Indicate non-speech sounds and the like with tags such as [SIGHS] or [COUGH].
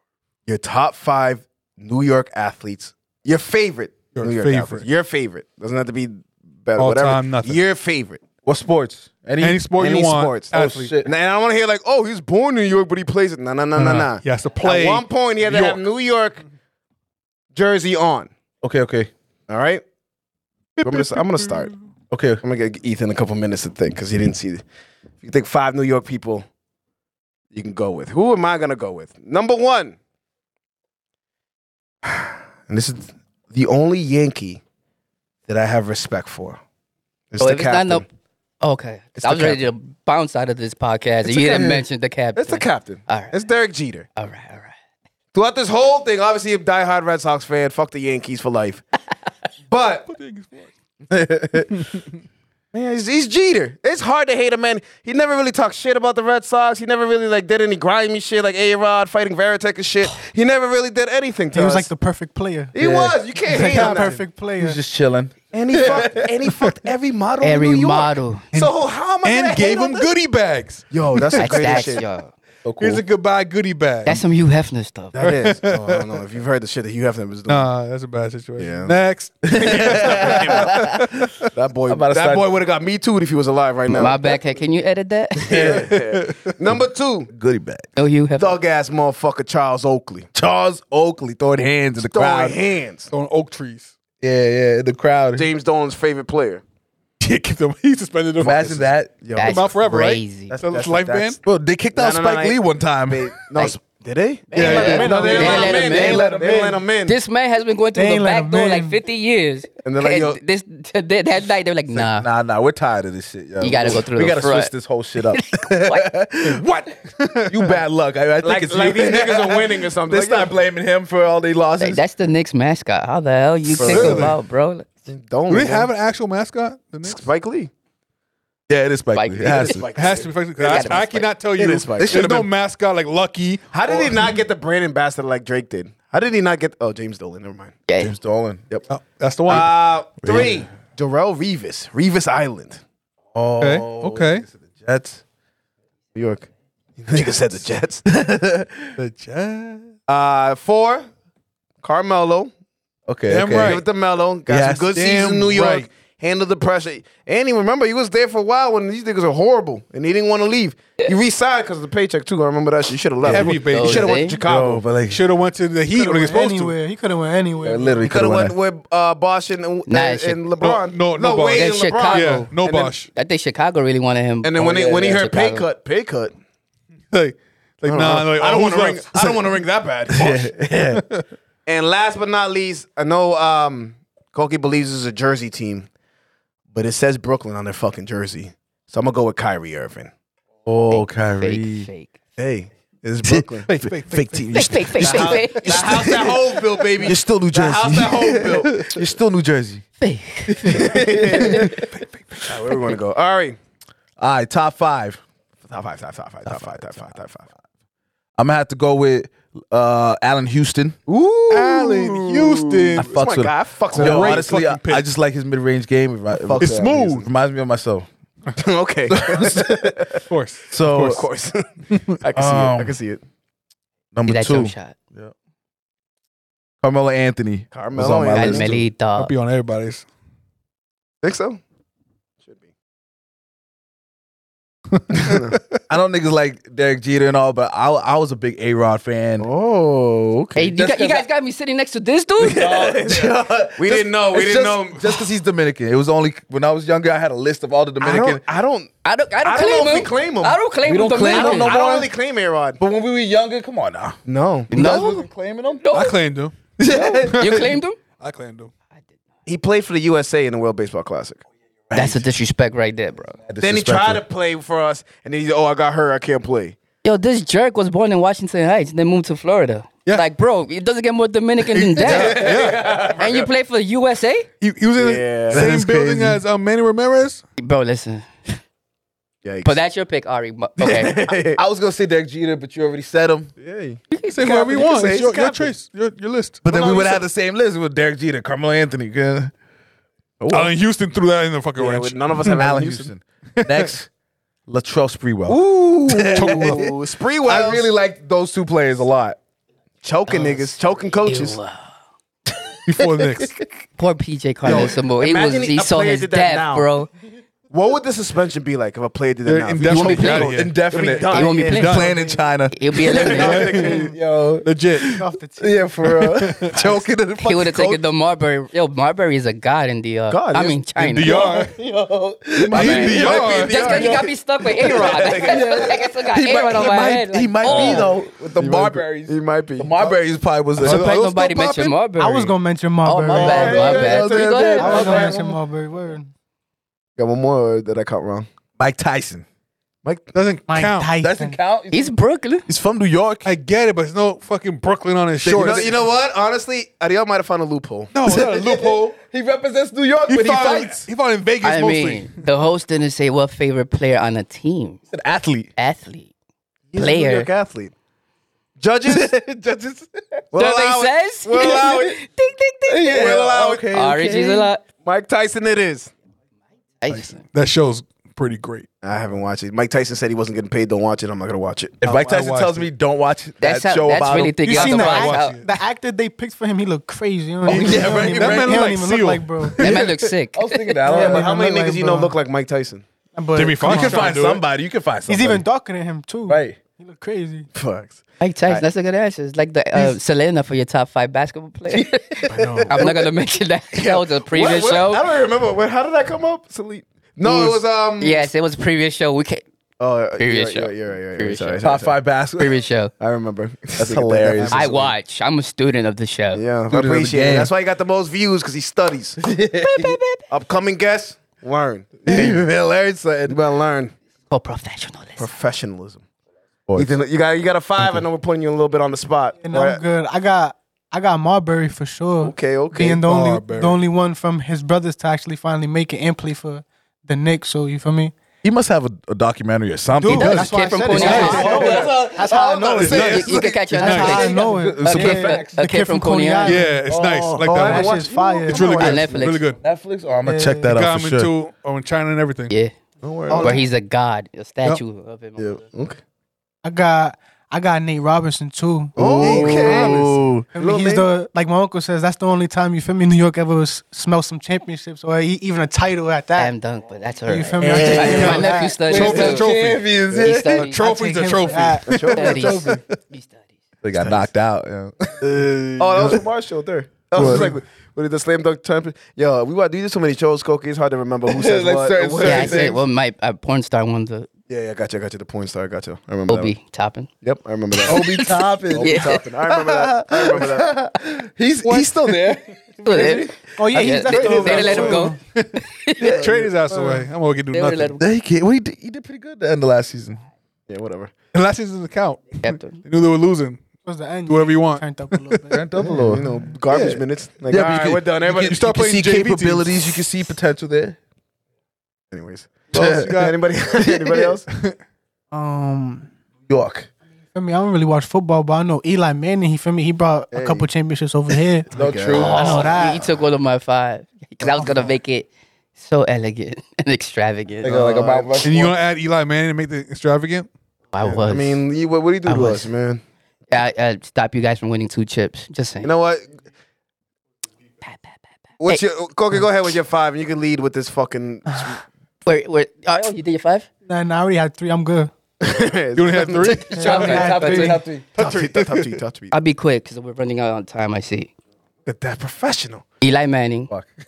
your top five New York athletes. Your favorite Your New York favorite. athletes. Your favorite doesn't have to be better. All whatever. time, nothing. Your favorite. What sports? Any sport Any you want. sports. Oh athlete. shit! And I don't want to hear like, oh, he's born in New York, but he plays it. No, no, no, no, Nah, no. He has to play. At one point, he had to have York. New York jersey on. Okay, okay, All right. I'm gonna, I'm gonna start. I'm okay. gonna get Ethan a couple minutes to think because he didn't see. If you think five New York people, you can go with. Who am I gonna go with? Number one. [SIGHS] And this is the only Yankee that I have respect for. It's So the Oh, if it's not captain. no, okay. It's I the was ready to bounce out of this podcast. It's if the you didn't captain. mention the captain. it's the captain. All right. It's Derek Jeter. All right, all right. Throughout this whole thing, obviously, a diehard Red Sox fan. Fuck the Yankees for life. But [LAUGHS] man, he's, he's Jeter. It's hard to hate a man. He never really talked shit about the Red Sox. He never really like did any grimy shit like A Rod fighting Veritek and shit. He never really did anything to He us. was like the perfect player. he was. You can't hate Yeah, on that. perfect player. He's just chilling. And he fucked. And he fucked every model. in Every New York. model. So how am I gonna and hate gave on him this? goodie bags. Yo, that's the That's greatest that's shit. yo. Oh, So cool. Here's a goodbye goodie bag. That's some Hugh Hefner [LAUGHS] stuff. That is. Oh, I don't know if you've heard the shit that you have to doing. nah, that's a bad situation. Yeah. Next. [LAUGHS] That boy. about to That start- boy would have got me too if he was alive right now. My backhead. Can you edit that? Number two, goodie bag. no Hugh Hefner. thug ass motherfucker Charles Oakley. Charles Oakley throwing hands in the Throwing crowd. hands. on oak trees. [LAUGHS] Yeah, yeah, in the crowd. James Dolan's favorite player. Yeah, keep them. [LAUGHS] He suspended them. Imagine that. Yo, That's Him out forever, right? crazy. So it's life band. Bro, they kicked out No, no, no, Spike no. Lee one time. [LAUGHS] They, no, Like- sp- did they? Yeah, yeah. let him in. They they let didn't him in. let him in. They didn't let him in. This man has been going through They the ain't let back him door in. like 50 years. And they're like, yo- this, that, that night, they were like, nah. Nah, nah, we're tired of this shit. Yo. You gotta go through We the gotta front. switch this whole [LAUGHS] shit up. [LAUGHS] What? what? you bad luck. I, I think Like, it's like these you. niggas are winning or something. [LAUGHS] They Like, start blaming him for all they Like, losses. that's the Knicks mascot. How the hell you think Really? about, bro? Don't Do they man. have an actual mascot? The Knicks? Spike Lee? yeah, it is Spike, Spike Lee. Lee. It has It to. is It has to be Spike Lee, 'cause I- gotta be I, Spike Lee. cannot tell you. It is Spike Lee. There's Should've no been- mascot like Lucky. How did he not get the Brandon Bassett like Drake did? How did he not get? Oh, James Dolan. Never mind. Yeah. James Dolan. Yep. Oh, that's the one. Uh, three, Darrell Revis, Revis Island, Oh, okay. Okay. Jets. New York. [LAUGHS] Nigga said the Jets. The Jazz. [LAUGHS] Uh, four, Carmelo. Okay. Damn okay. right. Give it to Melo. Got Yes, some good damn season in New York. right. Handled the pressure. And he, remember, he was there for a while when these niggas are horrible and he didn't want to leave. He re-signed because of the paycheck, too. I remember that shit. You should have left. Every You baby. should have went to Yo, Chicago. Yo, but like, Should have went to the Heat He when he was could have went supposed to. anywhere. He could have went anywhere. I literally could could have went have won. with uh, Bosch and, and, Nah, and, shit. LeBron. No, no, no Wade and That's Bosch. LeBron. Chicago. Yeah, no And then- Bosch. I think Chicago really wanted him. And then Oh, when, yeah, he, when he yeah, heard pay Chicago. cut, pay cut. Uh-huh. Like, like nah, like, I oh, don't want to who's ring. left? I don't want to ring that bad. [LAUGHS] and last but not least, I know um, Koki believes this is a Jersey team, but it says Brooklyn on their fucking jersey, so I'm gonna go with Kyrie Irving. Oh, Fake, Kyrie. fake. Hey, it's Brooklyn. Fake, fake, fake team. Fake, fake, fake, fake, fake. the house that home built, baby. You're [LAUGHS] still the New Jersey. house that home built. [LAUGHS] You're still New Jersey. Fake. All right, where we gonna go? All right, All right, top five. top five, top five, top five, top five, top five, top five. I'm gonna have to go with uh, Allen Houston. Ooh, Allen I Houston. That's fucks my with guy. I him. fucks with Yo, him. honestly, I, fucking I pick. just like his mid-range game. It ri- Fucks it's with Allen smooth. Reminds me of myself. [LAUGHS] okay, Of course. So uh, of course. [LAUGHS] I can see it. I Um, can see it. number That's two, some shot. Carmelo Anthony. was Carmelo on my Anthony. list. too. I'll Uh, Melito. be on everybody's. Think so? Should be. I know niggas like Derek Jeter and all, but I, I was a big A Rod fan. [LAUGHS] Oh, okay. Hey, you, got, you guys got me sitting next to this [LAUGHS] dude? We didn't know. We It's didn't just, know. Just because he's Dominican. It was only when I was younger, I had a list of all the I Dominican. don't. I don't. I don't, I don't, I don't claim, know if him. we claim him. I don't claim We him. don't claim I him. don't, know. I Dominican. don't really claim A-Rod. But when we were younger, come on now. No. No, No. wasn't claiming him. I claimed him. You claimed him? I claimed him. He played for the USA in the World Baseball Classic. That's a disrespect right there, bro. Then he tried to play for us, and then he oh, I got hurt. I can't play. Yo, this jerk was born in Washington Heights, then moved to Florida. Yeah. Like, bro, it doesn't get more Dominican [LAUGHS] than that. And you play for USA? He, he was in Yeah. That the same is building crazy. as um, Manny Ramirez. Bro, listen. Yikes. But that's your pick, Ari. Mu- [LAUGHS] Okay. [LAUGHS] I was gonna say Derek Jeter, but you already said him. Say whoever you want. say It's he's your, your captain. choice. Your, your list. But then no, we you would said- have the same list with Derek Jeter, Carmelo Anthony, good. Allen Houston threw that in the fucking Yeah, wrench. with- none of us have Allen Allen Houston. Houston. Next, [LAUGHS] Latrell Sprewell. Ooh, Sprewell. I really like those two players a lot. choking niggas, choking coaches. Ew, uh, before next. Poor PJ Carlesimo. He was imagine he a saw player his did that death, now. bro. What would the suspension be like if a player did that? They're now? indefinite. You wanna be Outta penal- here. Indefinite. He won't be playing. Playing in China. He'll be eliminated. [LAUGHS] Yo, [LAUGHS] Legit. off the tee. yeah, for real. Choking in the he fucking would have taken the Marbury. Yo, Marbury is a god in the. Uh, God, I yes. mean China. DR. [LAUGHS] Yo, He man. Just DR. because he got me stuck with [LAUGHS] A Rod. [LAUGHS] I guess I got He A Rod might, on my he might, head. he like, might oh. be though with the Marberries. He might be. The Marberries probably was. I'm surprised Those nobody still mentioned popping? Marbury. I was gonna mention Oh, Marbury. my bad. Yeah, My yeah, bad. yeah, Go yeah, ahead. yeah. I was gonna Okay. mention Marbury. Word. Got one more that I caught wrong. Mike Tyson. Doesn't Mike count. Tyson. Doesn't count. He's Brooklyn. He's from New York. I get it, but it's no fucking Brooklyn on his You shorts. know, you know what? Honestly, Ariel might have found a loophole. no, it's not a loophole. He represents New York, He but he found, he, fights. found in Vegas I mostly. mean, the host didn't say what favorite player on a team. An athlete. Athlete. He's a New Player. York athlete. Judges. Judges. will allow it. they says? [LAUGHS] We'll allow it. ding, ding, ding. Yeah, we'll allow it. okay. Orange is a lot. Mike Tyson, it is. I just, That show's pretty great. I haven't watched it. Mike Tyson said he wasn't getting paid. Don't watch it. I'm not gonna watch it. If Mike I Tyson watched tells me don't watch that's that how, show that's about really him, thinking You out seen the the box. watch How- it. act, the actor they picked for him? He looked crazy. You know, he yeah, don't right, even, that man he look don't like even Seal. look like bro. That man looks sick. I was thinking that. I Yeah, don't but know. how many Like, niggas you know bro. look like Mike Tyson? But Jimmy come Fox on. can find Find somebody. You can find He's somebody. even darker than him too. right. He look crazy. Fucks. Mike Tyson, that's a good answer. It's like the uh, Selena for your top five basketball player. I'm not gonna mention that. That was a previous What? show. I don't remember. What, how did that come up? Salute. No, it was um. Yes, it was a previous show. We can Oh, you're Previous right, you're show. right, you're right, you're right. Previous Sorry, show. sorry, Top sorry. five basketball. previous show. I remember. That's hilarious. I watch. I'm a student of the show. Yeah, I Dude of the appreciate it. game. That's why he got the most views because he studies. [LAUGHS] Upcoming guest, learn. Larry said. You better learn For professionalism. professionalism. Ethan, you got you got a five. I know we're putting you a little bit on the spot. And Right. I'm good. I got I got Marbury for sure. Okay, okay. Being the only Marbury. the only one from his brothers to actually finally make it and play for the Knicks. So you feel me? He must have a, a documentary or something. Dude, that's why I said it. Coney That's Island. how I know it. That's how I know it. You, you can catch it on That's how I Netflix. know it. A kid Yeah. from- a The kid from Coney Island. [LAUGHS] Yeah, it's nice. I like oh, I haven't that That one. watched shit's fire. It's really On good. Netflix. Really good. Netflix. Oh, I'm gonna check that Got out him for sure. into oh, in China and everything. Yeah. But he's a god, a statue of him. Okay. I got I got Nate Robinson too. Oh, Okay. Ooh. I mean, he's the like my uncle says. That's the only time you feel me. New York ever s- smell some championships or e- even a title at I that. am dunk, but that's You alright. feel me? I take him My for nephew that. studies Trophy, too. trophy. Champions. He yeah. I studies. take Trophy's a him for trophy. that. He studies. He studies. They got knocked out. yeah. Oh, that was from our show there. That was like, what is the slam dunk champion? Yo, we watch, we do so many shows, Cokie. It's hard to remember [LAUGHS] who says Like what. certain- what. Yeah, I said, well, my uh, porn star won the Yeah, yeah, I got you. I got you. The point star. I got you. I remember that. Obi one. Toppin. Yep, I remember [LAUGHS] that. Obi Toppin. Yeah. Toppin. I remember that. I remember [LAUGHS] that. He's he's still there. [LAUGHS] Oh yeah, Yeah, he's they, that's the they only didn't let him go. Trade his ass away. I'm gonna get do They would let nothing. him go. Yeah, he, can't, well, he, did, he did pretty good the end of last season. Yeah, whatever. And last season's account, Kept him. they knew they were losing. was the end. Do whatever you want. Turned up a [LAUGHS] little bit. Double or You know, garbage Yeah. minutes. Like, Yeah, yeah, but all you right, could- we're done. You can, Everybody. you start can playing see JV teams. capabilities. You can see potential there. [LAUGHS] Anyways, What else you got? anybody? anybody else? Um, York. I mean, I don't really watch football, but I know Eli Manning. He feel me. He brought a couple championships over [LAUGHS] here. [LAUGHS] No true. I know He- He that. took one of my five because I was gonna make it so elegant [LAUGHS] and extravagant. like about And you gonna add Eli Manning and make the extravagant? Oh, I was. I mean, you, what, what do you do I to us, was- man? I, I stop you guys from winning two chips. Just saying. You know what? Pat, pat, pat, pat. What's Hey. your Cokie? Go ahead with your five, and you can lead with this [LAUGHS] fucking. Wait, wait. Oh, oh, you did your five. Nah, nah, I already had three. I'm good. You [LAUGHS] only have three. top three, top three. top three, top three, top three. I'll be quick because we're running out on time. I see. Look at that professional. Eli Manning. Fuck.